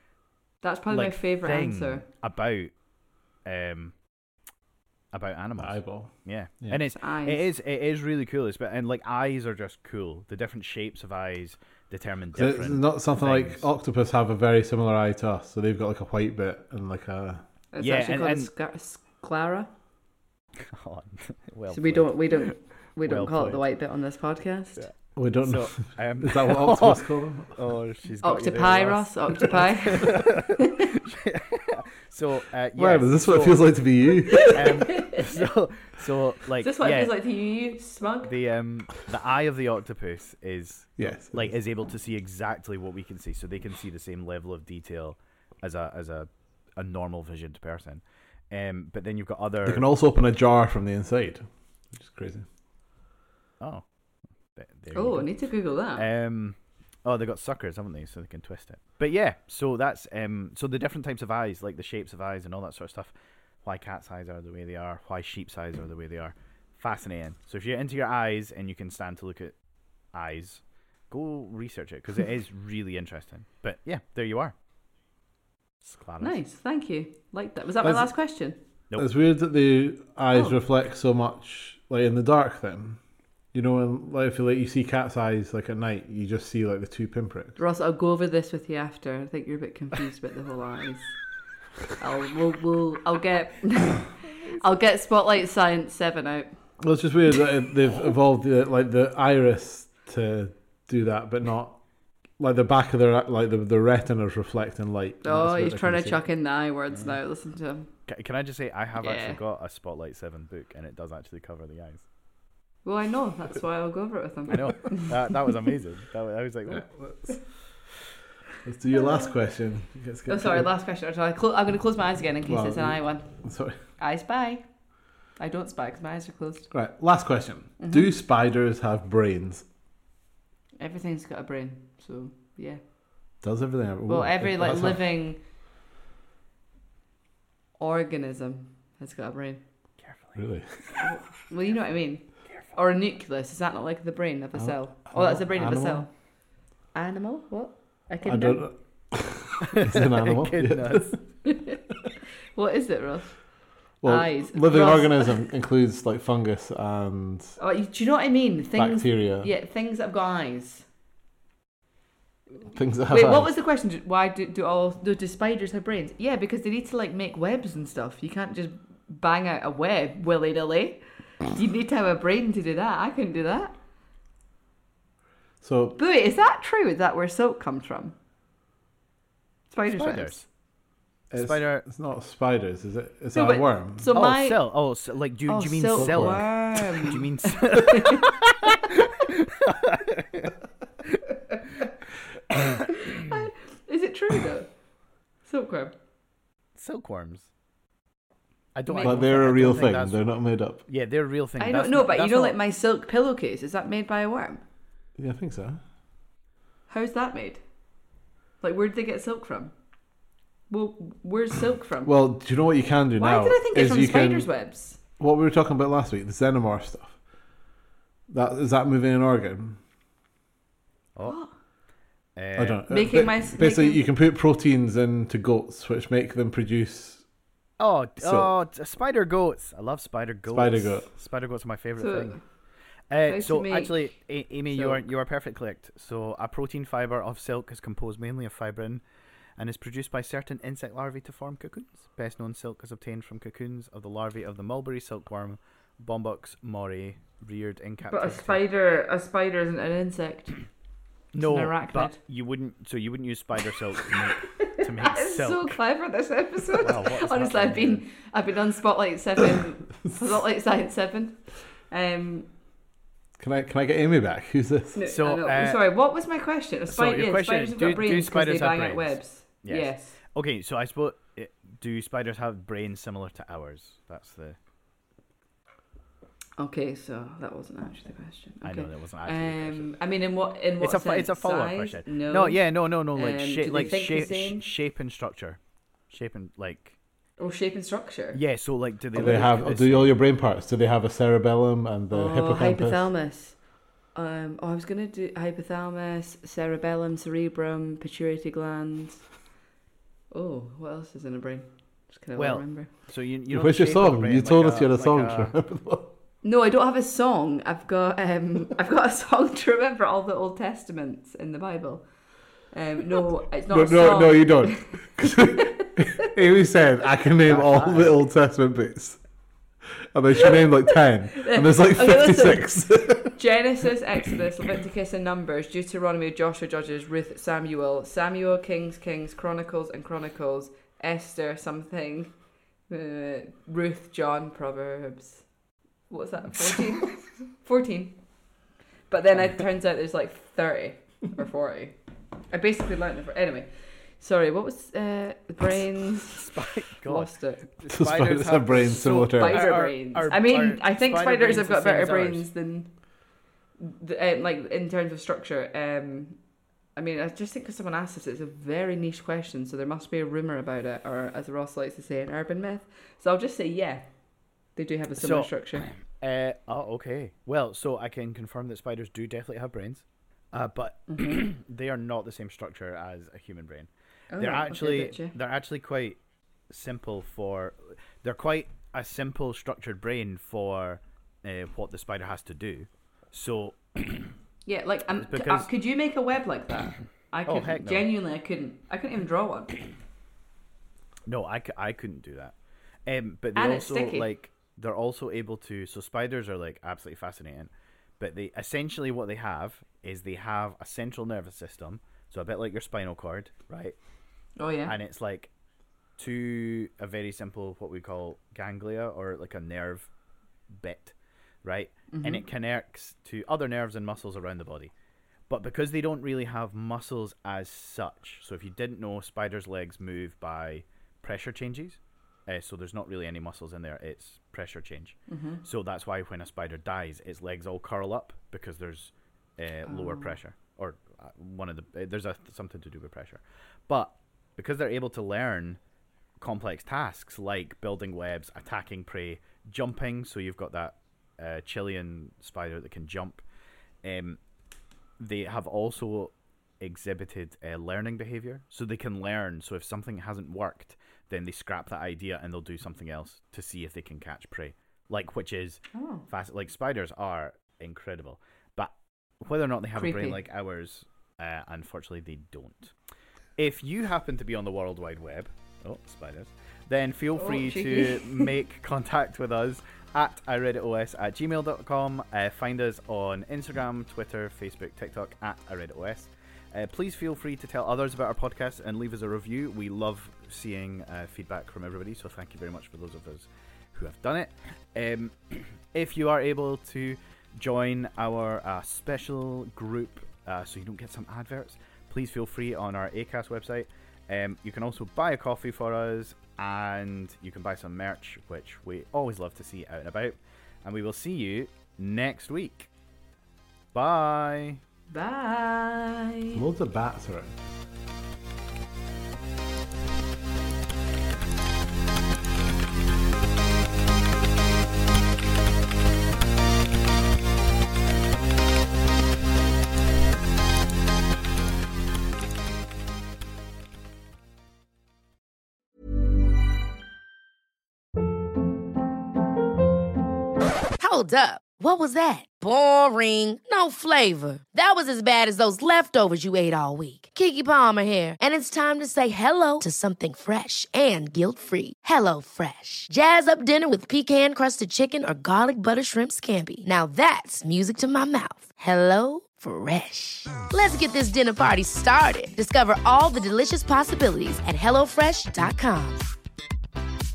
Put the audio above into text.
That's probably like, my favorite thing answer. about um about animals. Eyeball. Yeah. Yeah. and it's Eyes. it is it is really cool. It's but and like eyes are just cool. The different shapes of eyes determine So different. it's not something things. like octopus have a very similar eye to us, so they've got like a white bit and like a. It's Yeah, actually and- called and- scar- sclera. well, so we don't, we don't, we don't Well call it the played. white bit on this podcast. We So, don't know. um, Is that what octopus call them? oh, she's got you there, Octopi, Ross. Ross. Octopi. So uh, yeah, Wow, is this what so, it feels like to be you? Um, so so like Is this what yeah, it feels like to you, you smug? the um the eye of the octopus is yes. like is able to see exactly what we can see, so they can see the same level of detail as a as a a normal visioned person. Um, but then you've got other. They can also open a jar from the inside, which is crazy. oh, Th- there you oh, I go. need to Google that. um, oh, they got suckers, haven't they? So they can twist it. But yeah, so that's um, so the different types of eyes, like the shapes of eyes and all that sort of stuff. Why cats' eyes are the way they are. Why sheep's eyes are the way they are. Fascinating. So if you're into your eyes and you can stand to look at eyes, go research it because it is really interesting. But yeah, there you are. Sclaras. nice, thank you. Like that. Was that my That's- last question? Nope. It's weird that the eyes Oh. reflect so much, like in the dark. Then, you know, when like if you, like, you see cat's eyes like at night, you just see like the two pinpricks. Ross, I'll go over this with you after. I think you're a bit confused about the whole eyes. I'll we'll, we'll I'll get I'll get Spotlight Science Seven out. Well, it's just weird that it- they've evolved the, like the iris to do that, but not like the back of their like the the retina's reflecting light. and Oh, that's what he's they trying can to see. chuck in the I words now. Listen to him. Ca- Can I just say I have Yeah. actually got a Spotlight Seven book and it does actually cover the eyes. Well, I know. That's why I'll go over it with him. I know that, that was amazing. That was, I was like, "Oh, "Whoa." Let's do your last question. Let's get Oh, sorry. to- Last question. Or shall I clo- I'm going to close my eyes again in case Well, it's an I one. sorry. I spy. I don't spy because my eyes are closed. Right, last question. Mm-hmm. Do spiders have brains? Everything's got a brain, so yeah. Does everything have Well, Ooh, every like that's a- living organism has got a brain. Really? Well, you know what I mean. Or a nucleus. Is that not like the brain of a cell? Oh, that's the brain of a animal? cell. Animal? What? I I can don't. it's an animal. yeah. Goodness. What is it, Ross? Well, Eyes. living Ross- organism includes like fungus and Oh, you- do you know what I mean? Things. Bacteria. Yeah, things that have got eyes. things that have Wait, eyes. what was the question? Do- Why do, do all do, do spiders have brains? Yeah, because they need to like make webs and stuff. You can't just bang out a web willy nilly. You need to have a brain to do that. I couldn't do that. So But wait, is that true? Is that where silk comes from? Spiders. Spiders. it's, Spider- It's not spiders, is it? It's No, a but- worm. So oh, my cell. Oh, so, like do, you oh, do you mean silk cell? worm. Do you mean? Is it true though? Silkworm. silkworms. I don't. I But don't think- I they're a don't real think thing. that's- They're not made up. Yeah, they're a real thing. I That's don't know, not- but you that's know, not- like my silk pillowcase, is that made by a worm? Yeah, I think so. How's that made? Like, where did they get silk from? Well, where's silk from? Well, do you know what you can do Why now? did I think it's is from you can- spiders' webs? What we were talking about last week, the xenomorph stuff. That is that moving an organ? Eh, I don't know. Making Ba- my- basically, making- you can put proteins into goats, which make them produce. Oh, d- So- oh, d- spider goats! I love spider goats. Spider goat. Spider goats are my favorite So- thing. how Uh, to so make actually, A- Amy, you are silk. you are perfect correct. So a protein fiber of silk is composed mainly of fibrin, and is produced by certain insect larvae to form cocoons. Best known silk is obtained from cocoons of the larvae of the mulberry silkworm, Bombox mori, reared in But captivity. a spider, a spider isn't an insect. no, an arachnid. but you wouldn't. So you wouldn't use spider silk to make, to make It's silk. so clever this episode. Wow, what is Honestly, happening I've been I've been on Spotlight Seven, Spotlight Science Seven. Um, Can I can I get Amy back? Who's this? no, So, I know. uh, I'm sorry. What was my question? A spider, your yeah, question spiders is, have got do- do brains because they spiders have bang out brains? webs. Yes. yes. Okay, so I suppose eh, do spiders have brains similar to ours? That's the Okay, so that wasn't actually the question. I Okay. Um, know that wasn't actually the question. I mean, in what in what it's a fo- sense? it's a follow up Size? question. No. yeah, no, no, no, Um, do like they shape, like think the shape, same? shape and structure, shape and like Or shape and structure. yeah. So like, do they, Do they look have the do same? all your brain parts? Do they have a cerebellum and the Oh, hippocampus? hypothalamus. Um, oh, I was gonna do hypothalamus, cerebellum, cerebrum, pituitary glands. Oh, what else is in a brain? Just kind of Well- remember. So you, you know Where's the your shape of the song? brain, Oh you like told a- us you had a like song. to remember the one. No, I don't have a song. I've got um, I've got a song to remember all the Old Testaments in the Bible. Um, no, it's not No, a song. no, no, you don't. 'Cause Amy said I can name all the Old Testament books, and then she named like ten, and there's like Okay, listen. fifty-six. Genesis, Exodus, Leviticus, and Numbers, Deuteronomy, Joshua, Judges, Ruth, Samuel, Samuel, Kings, Kings, Chronicles, and Chronicles, Esther, something, uh, Ruth, John, Proverbs. What's that? 14? 14. But then it turns out there's like 30 or 40. I basically learned it for. Anyway, sorry, what was uh, the brains? Spy- God. Lost it. The spiders have brains similar to ours. Spider Our- brains. our- I mean, our I think spider spiders brains have the got same better as ours. brains than, the, um, like in terms of structure. Um, I mean, I just think because someone asked us, it's a very niche question, so there must be a rumor about it, or as Ross likes to say, an urban myth. So I'll just say, yeah, they do have a similar So- structure. Uh, oh, okay. Well, so I can confirm that spiders do definitely have brains, uh, but they are not the same structure as a human brain. they're Mm-hmm. Oh, okay, actually gotcha. they're actually quite simple for they're quite a simple structured brain for uh, what the spider has to do. So Yeah, like, um, c- uh, because- could you make a web like that? I Oh, could heck no. genuinely, I couldn't. I couldn't even draw one. No, I, cou- I couldn't do that. Um, but they And it's also sticky. like they're also able to. So spiders are like absolutely fascinating. But they essentially what they have is they have a central nervous system, so a bit like your spinal cord, right? Oh yeah. And it's like two a very simple what we call ganglia or like a nerve bit, right? And it connects to other nerves and muscles around the body. But because they don't really have muscles as such, so if you didn't know, spiders' legs move by pressure changes. uh, so there's not really any muscles in there. It's pressure change. So that's why when a spider dies, its legs all curl up because there's uh, lower pressure, or uh, one of the uh, there's a, something to do with pressure. But because they're able to learn complex tasks like building webs, attacking prey, jumping. So you've got that uh, Chilean spider that can jump. Um, they have also exhibited uh, learning behavior, so they can learn. So if something hasn't worked, then they scrap that idea and they'll do something else to see if they can catch prey. Like which is Oh, fast. Like spiders are incredible, but whether or not they have a brain Creepy. like ours, uh, unfortunately, they don't. If you happen to be on the World Wide Web, oh, spiders, then feel Oh, free to cheeky. make contact with us at iReadItOS at gmail.com. Uh, find us on Instagram, Twitter, Facebook, TikTok at iReadItOS. Uh, please feel free to tell others about our podcast and leave us a review. We love seeing uh, feedback from everybody, so thank you very much for those of us who have done it. Um, if you are able to join our uh, special group uh, so you don't get some adverts, please feel free on our ACAST website. Um, you can also buy a coffee for us and you can buy some merch, which we always love to see out and about. And we will see you next week. Bye. Bye. Loads of bats around. Hold up. What was that? Boring. No flavor. That was as bad as those leftovers you ate all week. Kiki Palmer here, and it's time to say hello to something fresh and guilt-free. Hello Fresh. Jazz up dinner with pecan-crusted chicken or garlic butter shrimp scampi. Now that's music to my mouth. Hello Fresh. Let's get this dinner party started. Discover all the delicious possibilities at hellofresh.com.